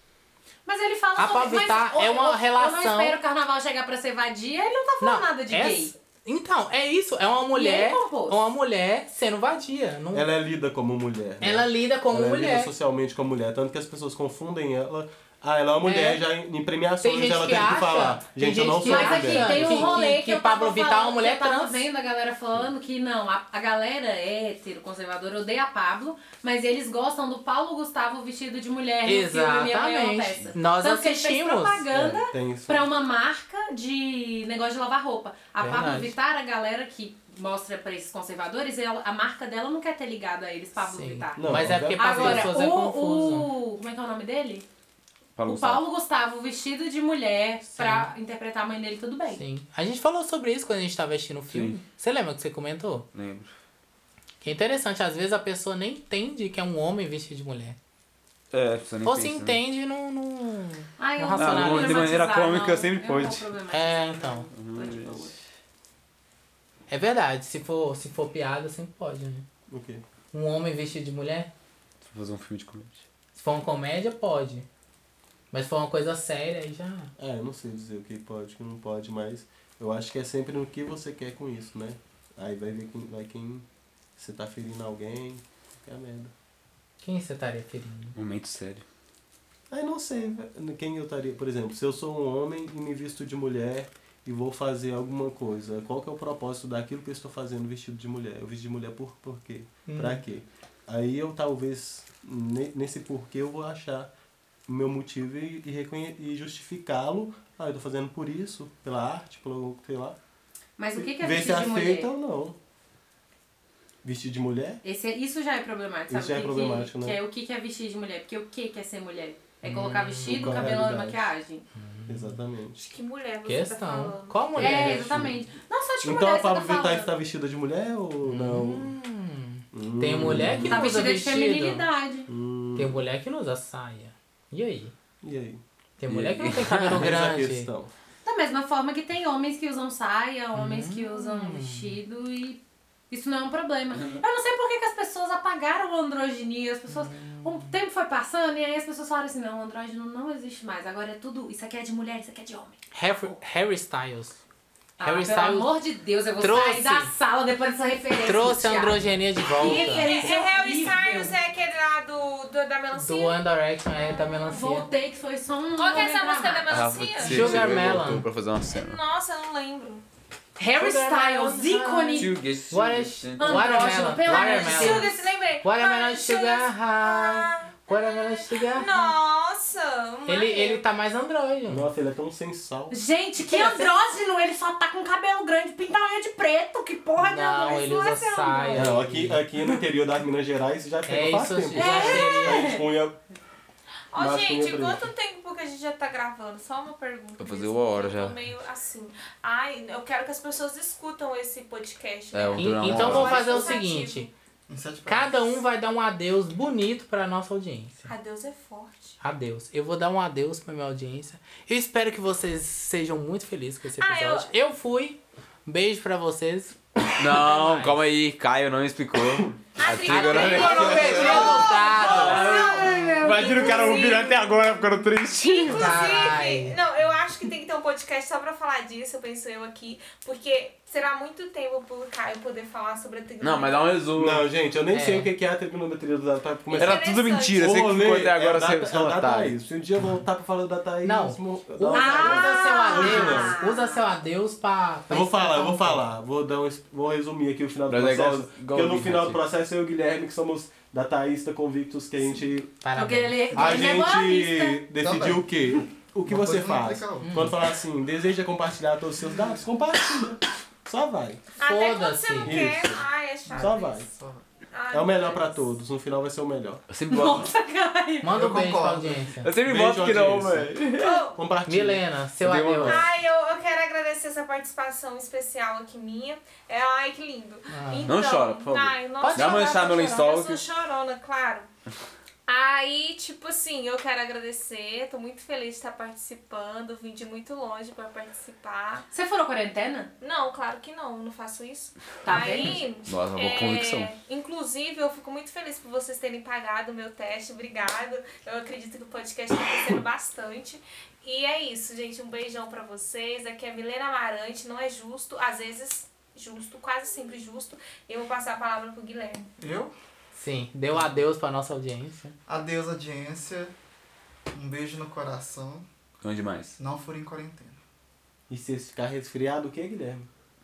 Mas ele fala A sobre... Pablo mas Vittar eu- é uma eu- Eu relação- não espero o carnaval chegar pra ser vadia, ele não tá falando nada de essa- gay. é Então, é isso. É uma mulher. ele compôs. Uma mulher sendo vadia. Não... Ela é lida como mulher. né? Ela lida como Ela é mulher. lida socialmente como mulher. Tanto que as pessoas confundem ela. Ah, ela é uma mulher, É. já em em Tem premiações gente ela que teve acha, que falar. tem Gente, eu não gente sou que acha mulher. Tem um rolê que, que eu Pablo tava Vittar é falando, uma mulher que eu tava trans. vendo a galera falando que não, a, a galera hétero, conservadora, odeia a Pablo, mas eles gostam do Paulo Gustavo vestido de mulher no filme Minha Mãe é uma Exatamente. Peça. Nós Tanto que ele fez assistimos. propaganda É, tem isso. pra uma marca de negócio de lavar roupa. A Pablo Verdade. Vittar, a galera que mostra pra esses conservadores, ela- a marca dela não quer ter ligado a eles, Pablo Vittar. Não, Mas é porque pra Agora, pessoas o, é o... Como é que é o nome dele? o Paulo Gustavo vestido de mulher pra interpretar a mãe dele, tudo bem. Sim. A gente falou sobre isso quando a gente tava assistindo o filme. Você lembra que você comentou? Lembro. Que é interessante, às vezes a pessoa nem entende que é um homem vestido de mulher. É, você nem Ou se pensa, né? entende no, no, Ai, no eu não racionalismo. vou De maneira problematizar, cômica, não. um sempre Eu não vou pode. É, então. É verdade, se for, se for piada, sempre pode, né? O quê? Um homem vestido de mulher, Vou fazer um filme de comédia. se for uma comédia, pode. Mas se for uma coisa séria, aí já. É, eu não sei dizer o que pode, o que não pode, mas eu acho que é sempre no que você quer com isso, né? Aí vai ver quem, vai quem você tá ferindo alguém, que é merda. Quem você estaria ferindo? Um Momento sério. Aí não sei velho, quem eu estaria. Por exemplo, se eu sou um homem e me visto de mulher e vou fazer alguma coisa, qual que é o propósito daquilo que eu estou fazendo vestido de mulher? Eu visto de mulher por, por quê? Hum. Pra quê? Aí eu talvez, ne- nesse porquê, eu vou achar o meu motivo e, e, reconhe- e justificá-lo. Ah, eu tô fazendo por isso, pela arte, pelo, sei lá. Mas o que que é Ver vestir se de aceita mulher? ou não. Vestido de mulher? Esse, isso já é problemático, sabe? Isso já é o que que- problemático, né? Que é o que que é vestir de mulher. Porque o que que é ser mulher? É Hum, colocar vestido, com a cabelão e realidade. maquiagem? Exatamente. Que mulher você tá Questão. falando? Qual mulher? É, exatamente. Não só de que Então mulher a você tá Pablo Vittar falando. está vestida de mulher ou não? Hum. Tem mulher que Tá não usa vestida de vestido. feminilidade. Tem mulher que não usa saia. E aí? E aí? Tem E mulher aí? que não tem cabelo Essa é a grande. questão. Da mesma forma que tem homens que usam saia, Uhum. homens que usam vestido e isso não é um problema. Uhum. Eu não sei por que, que as pessoas apagaram a androginia, as pessoas. O tempo foi passando e aí as pessoas falaram assim, não, o andrógeno não existe mais. Agora é tudo. Isso aqui é de mulher, isso aqui é de homem. Harry, Harry Styles. Ah, Harry pelo amor de Deus, eu vou trouxe- sair da sala depois dessa referência. trouxe a Thiago. androgenia de volta. Que Esse referência é Harry horrível. Styles, é aquele lá do, do- da melancia? assim? Do One Direction é da melancia. Voltei que foi só um. Qual que é essa momento música da dramático. melancia? Sugar Melon. Voltou pra fazer uma cena. Nossa, eu não lembro. é Harry Styles, ícone. Sugar, What sugar, a- sugar. Watermelon, pelo amor de watermelon. Sugar, se lembrei. Watermelon Ai, sugar high. Watermelon sugar high. Nossa, mãe. Ele, ele tá mais andrógeno. Nossa, ele é tão sensal. Gente, que andrógeno, ele só tá com cabelo grande, pinta a unha de preto, que porra de Não, andrógeno ele é usa ser saia. Não, aqui, aqui no interior das Minas Gerais já tem É faz isso, tempo. já É. A gente punha. Ó, masculina gente, branca. quanto tempo que a gente já tá gravando? Só uma pergunta. Vai fazer uma hora Eu já. tô meio assim. Ai, eu quero que as pessoas escutam esse podcast. É, né? vou durar uma Então hora. vou fazer o Mais cansativo. seguinte. Cada um vai dar um adeus bonito pra nossa audiência. né? Adeus é forte. Adeus. Eu vou dar um adeus pra minha audiência. Eu espero que vocês sejam muito felizes com esse Ah, eu- episódio. eu... fui. Beijo pra vocês. Não, calma aí, Caio não explicou. A trigonometria do É, dado. Imagina o cara ouvindo até agora ficando triste. Inclusive, não, eu acho que tem que ter um podcast só pra falar disso, eu penso eu aqui, porque será muito tempo pro Caio poder falar sobre a trigonometria. dá um resumo. Não, gente, eu nem É. sei o que que é a trigonometria do dado pra É começar. Era tudo mentira, você que Ô, ficou Lê, até agora é o sem- data- sem é o data otário. isso. Se um dia eu voltar pra falar do dataísmo... um Usa Ah, seu adeus. Usa seu adeus pra. pra Eu vou falar, tá, eu vou explicar um pouco. falar. Vou, dar um, es- vou resumir aqui o final do Mas é igual- processo. igual Porque o no Vini final do aqui. processo, eu e o Guilherme, que somos dataísta convictos, que a gente... Parabéns. Porque ele- A ele é moralista. gente decidiu o quê? O que Uma você coisa não faz? implica a Hum. outra. Quando falar assim, deseja compartilhar todos os seus dados? Compartilha. Só vai. Até quando você não Isso. quer. Ai, é chato. Só isso. vai. Ai, É o melhor meu pra Deus. todos, no final vai ser o melhor. Eu sempre Nossa, cara. Manda um Eu beijo pra concordo. audiência. Eu sempre Beijo, boto que não, audiência. Ô, Compartilha. Oh. Milena, seu Deu uma adeus. Ah. Ai, eu, eu quero agradecer essa participação especial aqui minha. É, ai, que lindo. Então, Ah. Não chora, por favor. Ai, nossa, Pode chorar, eu manchar sou meu chorona, lençol Eu sou chorona, claro. Aí, tipo assim, eu quero agradecer. Tô muito feliz de estar participando. Vim de muito longe pra participar. Você furou quarentena? Não, claro que não, eu não faço isso. Tá Aí, é, vendo? Nossa, boa convicção. Inclusive, eu fico muito feliz por vocês terem pagado o meu teste, obrigado. Eu acredito que o podcast tá crescendo bastante. E é isso, gente, um beijão pra vocês. Aqui é Milena Amarante, não é justo, às vezes justo, quase sempre justo. Eu vou passar a palavra pro Guilherme. Eu? Sim, deu adeus pra nossa audiência. Adeus, audiência. Um beijo no coração. Não demais. Não furem quarentena. E se esse ficar resfriado, o que, Guilherme?